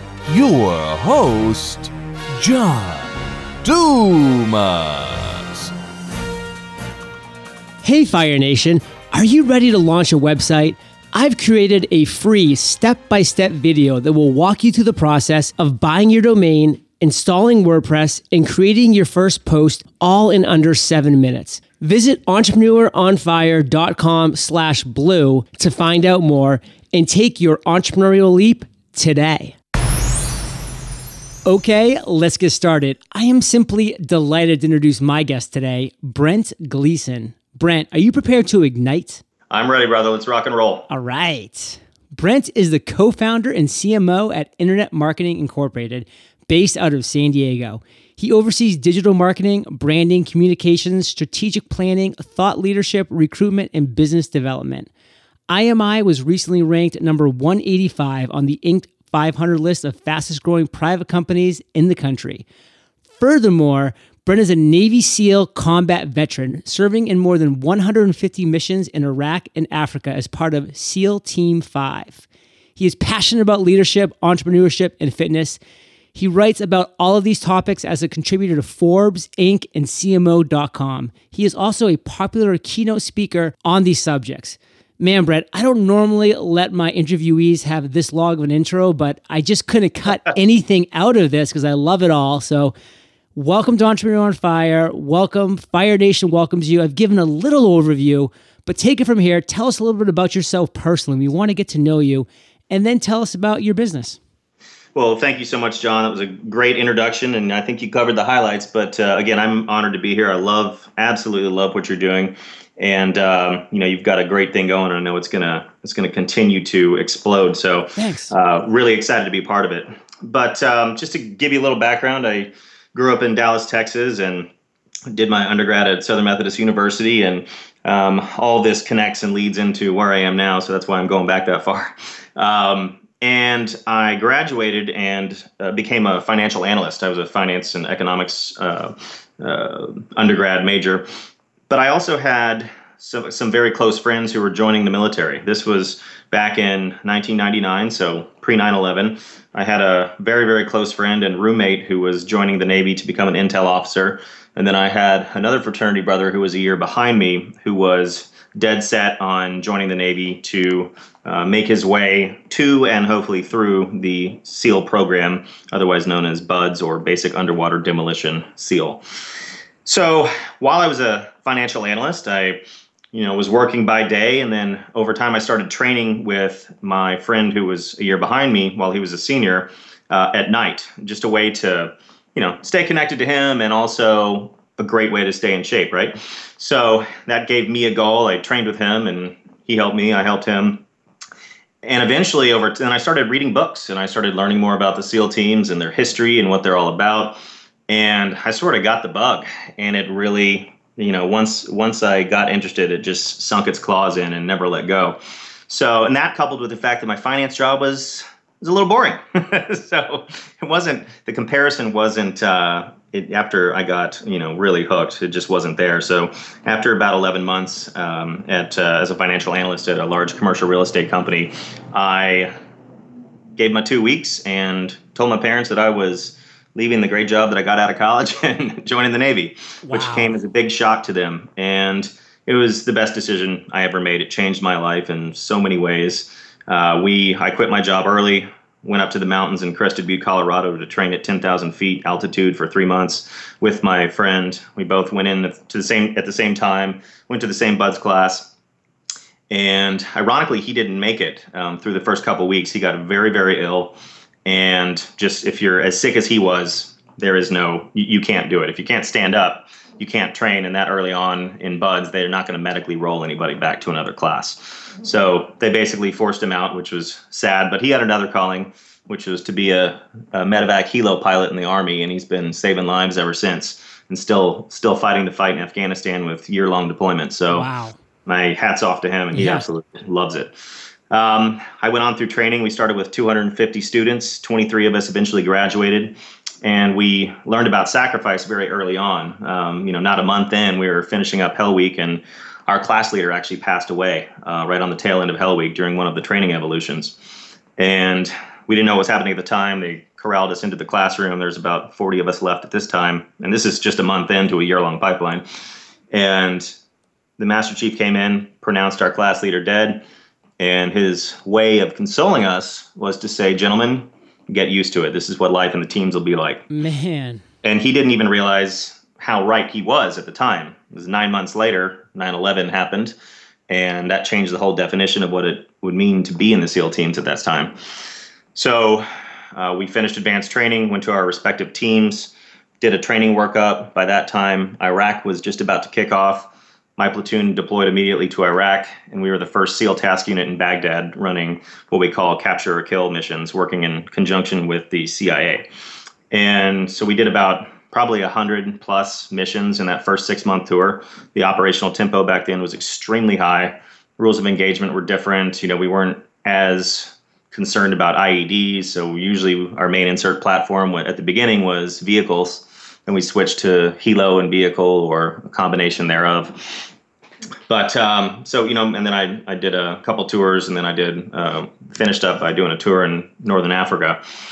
your host, John Dumas. Hey, Fire Nation, are you ready to launch a website? I've created a free step by step video that will walk you through the process of buying your domain, installing WordPress, and creating your first post all in under seven minutes. Visit entrepreneuronfire.com slash blue to find out more and take your entrepreneurial leap today. Okay, let's get started. I am simply delighted to introduce my guest today, Brent Gleeson. Brent, are you prepared to ignite? I'm ready, brother. Let's rock and roll. All right. Brent is the co founder and CMO at Internet Marketing Incorporated, based out of San Diego. He oversees digital marketing, branding, communications, strategic planning, thought leadership, recruitment, and business development. IMI was recently ranked number 185 on the Inc. 500 list of fastest growing private companies in the country. Furthermore, Brent is a Navy SEAL combat veteran, serving in more than 150 missions in Iraq and Africa as part of SEAL Team 5. He is passionate about leadership, entrepreneurship, and fitness. He writes about all of these topics as a contributor to Forbes, Inc., and CMO.com. He is also a popular keynote speaker on these subjects. Man, Brett, I don't normally let my interviewees have this long of an intro, but I just couldn't cut anything out of this because I love it all. So Welcome to Entrepreneur on Fire. Welcome. Fire Nation welcomes you. I've given a little overview, but take it from here. Tell us a little bit about yourself personally. We want to get to know you, and then tell us about your business. Well, thank you so much, John. That was a great introduction, and I think you covered the highlights. But uh, again, I'm honored to be here. I love, absolutely love what you're doing, and um, you know you've got a great thing going. I know it's gonna it's gonna continue to explode. So, thanks. Uh, really excited to be part of it. But um, just to give you a little background, I grew up in Dallas, Texas, and did my undergrad at Southern Methodist University, and um, all this connects and leads into where I am now. So that's why I'm going back that far. Um, and I graduated and uh, became a financial analyst. I was a finance and economics uh, uh, undergrad major, but I also had some some very close friends who were joining the military. This was back in 1999, so pre 9/11. I had a very very close friend and roommate who was joining the Navy to become an intel officer, and then I had another fraternity brother who was a year behind me who was dead set on joining the Navy to uh, make his way to and hopefully through the SEAL program, otherwise known as BUDS or Basic Underwater Demolition SEAL. So while I was a financial analyst, I you know was working by day and then over time i started training with my friend who was a year behind me while he was a senior uh, at night just a way to you know stay connected to him and also a great way to stay in shape right? So that gave me a goal. I trained with him and he helped me i helped him. And eventually over and i started reading books and i started learning more about the seal teams and their history and what they're all about. And i sort of got the bug and it really you know once once i got interested it just sunk its claws in and never let go. So and that coupled with the fact that my finance job was was a little boring. So it wasn't the comparison wasn't uh, it, after i got you know really hooked it just wasn't there. So after about 11 months um, at uh, as a financial analyst at a large commercial real estate company i gave my two weeks and told my parents that i was leaving the great job that I got out of college and joining the Navy, wow. which came as a big shock to them. And it was the best decision I ever made. It changed my life in so many ways. Uh, we I quit my job early, went up to the mountains in Crested Butte, Colorado, to train at 10,000 feet altitude for three months with my friend. We both went in to the same at the same time, went to the same buds class. And ironically, he didn't make it um, through the first couple weeks. He got very, very ill and just if you're as sick as he was, there is no you, you can't do it. If you can't stand up, you can't train. And that early on in buds, they're not going to medically roll anybody back to another class. So they basically forced him out, which was sad. But he had another calling, which was to be a, a medevac helo pilot in the army, and he's been saving lives ever since, and still still fighting the fight in Afghanistan with year long deployments. So wow. my hats off to him, and he yeah. absolutely loves it. Um, I went on through training. We started with 250 students. 23 of us eventually graduated, and we learned about sacrifice very early on. Um, you know, not a month in, we were finishing up Hell Week, and our class leader actually passed away uh, right on the tail end of Hell Week during one of the training evolutions. And we didn't know what was happening at the time. They corralled us into the classroom. There's about 40 of us left at this time, and this is just a month into a year-long pipeline. And the Master Chief came in, pronounced our class leader dead and his way of consoling us was to say, gentlemen, get used to it. This is what life in the teams will be like. Man. And he didn't even realize how right he was at the time. It was nine months later, 9 11 happened, and that changed the whole definition of what it would mean to be in the SEAL teams at that time. So uh, we finished advanced training, went to our respective teams, did a training workup. By that time, Iraq was just about to kick off my platoon deployed immediately to Iraq, and we were the first SEAL task unit in Baghdad running what we call capture or kill missions, working in conjunction with the CIA. And so we did about probably 100 plus missions in that first six month tour. The operational tempo back then was extremely high. Rules of engagement were different. You know, we weren't as concerned about IEDs. So usually our main insert platform at the beginning was vehicles then we switched to helo and vehicle or a combination thereof. But um, so you know, and then I I did a couple tours, and then I did uh, finished up by doing a tour in northern Africa,